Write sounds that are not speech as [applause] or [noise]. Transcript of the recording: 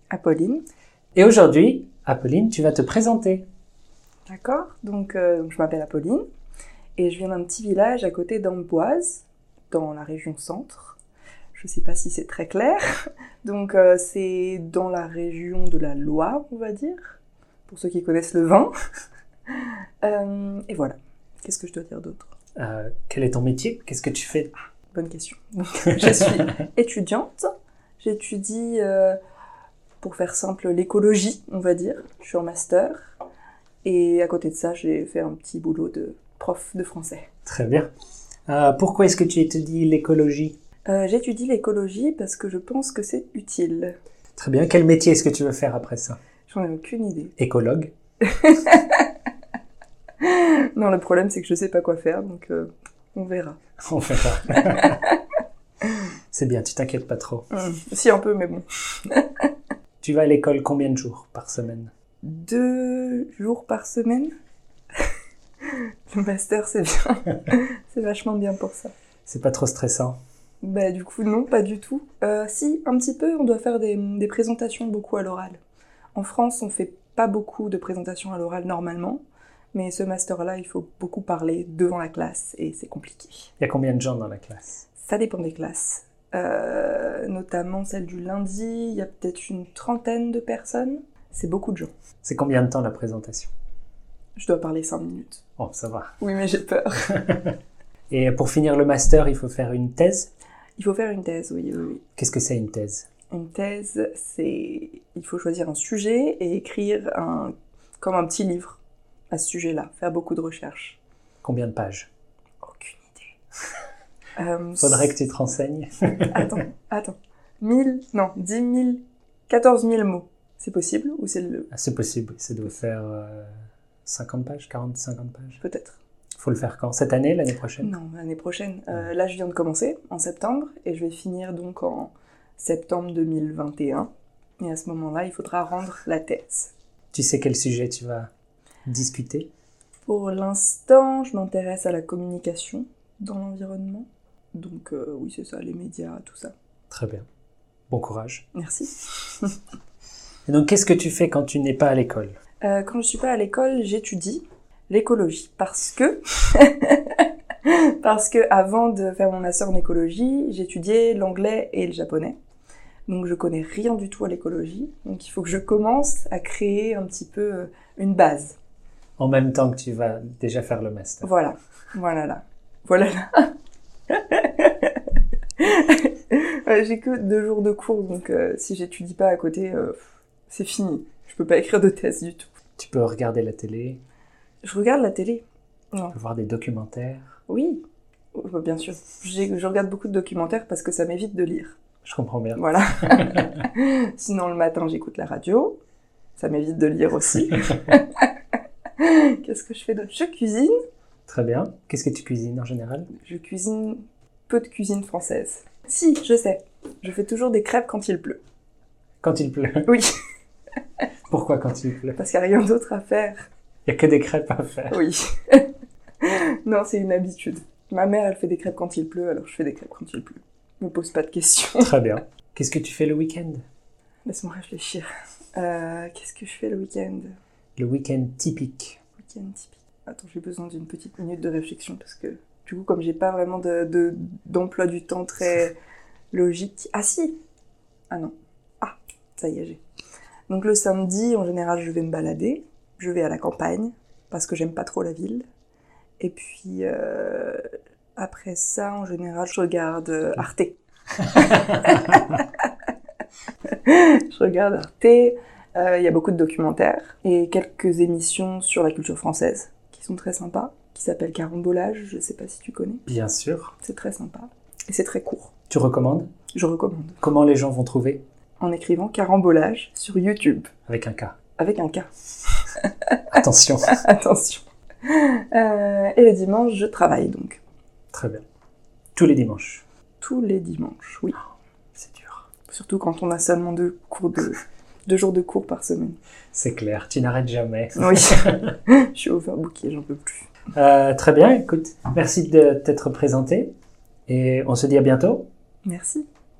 Apolline. Et aujourd'hui, Apolline, tu vas te présenter. D'accord Donc, euh, je m'appelle Apolline et je viens d'un petit village à côté d'Amboise, dans la région centre. Je ne sais pas si c'est très clair. [laughs] Donc, euh, c'est dans la région de la Loire, on va dire, pour ceux qui connaissent le vin. [laughs] Euh, et voilà. Qu'est-ce que je dois dire d'autre Euh, quel est ton métier Qu'est-ce que tu fais Bonne question. [laughs] Donc, je suis étudiante. J'étudie, euh, pour faire simple, l'écologie, on va dire. Je suis en master. Et à côté de ça, j'ai fait un petit boulot de prof de français. Très bien. Euh, pourquoi est-ce que tu étudies l'écologie Euh, J'étudie l'écologie parce que je pense que c'est utile. Très bien. Quel métier est-ce que tu veux faire après ça J'en ai aucune idée. Écologue [laughs] Non, le problème, c'est que je sais pas quoi faire, donc euh, on verra. On fait pas. c'est bien, tu t'inquiètes pas trop. Hum, Si, un peu, mais bon. Tu vas à l'école combien de jours par semaine Deux jours par semaine [laughs] Le master, c'est bien. [laughs] c'est vachement bien pour ça. C'est pas trop stressant. Bah du coup non, pas du tout. Euh, si, un petit peu, on doit faire des, des présentations beaucoup à l'oral. En France, on fait pas beaucoup de présentations à l'oral normalement, mais ce master-là, il faut beaucoup parler devant la classe et c'est compliqué. Il y a combien de gens dans la classe Ça dépend des classes, Euh, notamment celle du lundi, il y a peut-être une trentaine de personnes. C'est beaucoup de gens. C'est combien de temps la présentation Je dois parler cinq minutes. Bon, ça va. Oui, mais j'ai peur. Et pour finir le master, il faut faire une thèse. Il faut faire une thèse, oui, oui, oui. Qu'est-ce que c'est une thèse Une thèse, c'est. Il faut choisir un sujet et écrire un... comme un petit livre à ce sujet-là, faire beaucoup de recherches. Combien de pages Aucune [laughs] idée. Euh, Faudrait que tu te renseignes. Attends, attends. 1000, non, 10 000, 14 000 mots. C'est possible ou c'est le. Ah, c'est possible, ça doit faire euh, 50 pages, 40, 50 pages. Peut-être. Faut le faire quand Cette année, l'année prochaine Non, l'année prochaine. Euh, là, je viens de commencer en septembre et je vais finir donc en septembre 2021. Et à ce moment-là, il faudra rendre la thèse. Tu sais quel sujet tu vas discuter Pour l'instant, je m'intéresse à la communication dans l'environnement. Donc euh, oui, c'est ça, les médias, tout ça. Très bien. Bon courage. Merci. Et donc, qu'est-ce que tu fais quand tu n'es pas à l'école Euh, quand je suis pas à l'école, j'étudie l'écologie parce que [laughs] parce que avant de faire mon master en écologie, j'étudiais l'anglais et le japonais. Donc je connais rien du tout à l'écologie. Donc il faut que je commence à créer un petit peu euh, une base. En même temps que tu vas déjà faire le master. Voilà. Voilà là. Voilà là. [laughs] Ouais, J'ai que deux jours de cours, donc euh, si j'étudie pas à côté, euh, c'est fini. Je peux pas écrire de thèse du tout. Tu peux regarder la télé, Je regarde la télé. tu peux voir des documentaires. Oui, euh, bien sûr. J'ai- Je regarde beaucoup de documentaires parce que ça m'évite de lire. Je comprends bien. Voilà. [laughs] Sinon, le matin, j'écoute la radio. Ça m'évite de lire aussi. [laughs] Qu'est-ce que je fais d'autre Je cuisine. Très bien. Qu'est-ce que tu cuisines en général Je cuisine peu de cuisine française. Si, je sais. Je fais toujours des crêpes quand il pleut. Quand il pleut. Oui, Pourquoi quand il pleut parce qu'il n'y a rien d'autre à faire. Il n'y a que des crêpes à [laughs] faire. Oui. non, c'est une habitude. Ma mère, elle fait des crêpes quand il pleut, alors je fais des crêpes quand il pleut. Ne me pose pas de questions. [laughs] Très bien. Qu'est-ce que tu fais le week-end Laisse-moi réfléchir. Euh, Qu'est-ce que je fais le week-end Le week-end typique. Week-end typique. Attends, j'ai besoin d'une petite minute de réflexion parce que du coup, comme j'ai pas vraiment d'emploi de, d'emploi du temps très logique. Ah si Ah non. Ah, ça y est, j'ai. Donc le samedi, en général, je vais me balader. Je vais à la campagne parce que j'aime pas trop la ville. Et puis euh, après ça, en général, je regarde euh, Arte. [laughs] je regarde Arte. Euh, Il y a beaucoup de documentaires et quelques émissions sur la culture française qui sont très sympas, qui s'appellent Carambolage, je sais pas si tu connais. Bien sûr. C'est très sympa et c'est très court. Tu recommandes Je recommande. Comment les gens vont trouver En écrivant Carambolage sur YouTube, Avec un cas. avec un K, [laughs] Attention. attention. Euh, et le dimanche, je travaille donc. Très bien. Tous les dimanches. Tous les dimanches, oui. C'est dur. Surtout quand on a seulement deux, cours de, deux jours de cours par semaine. C'est clair, tu n'arrêtes jamais. Oui, [laughs] je suis overbookée, j'en peux plus. Euh, très bien, écoute, merci de t'être présenté et on se dit à bientôt. Merci.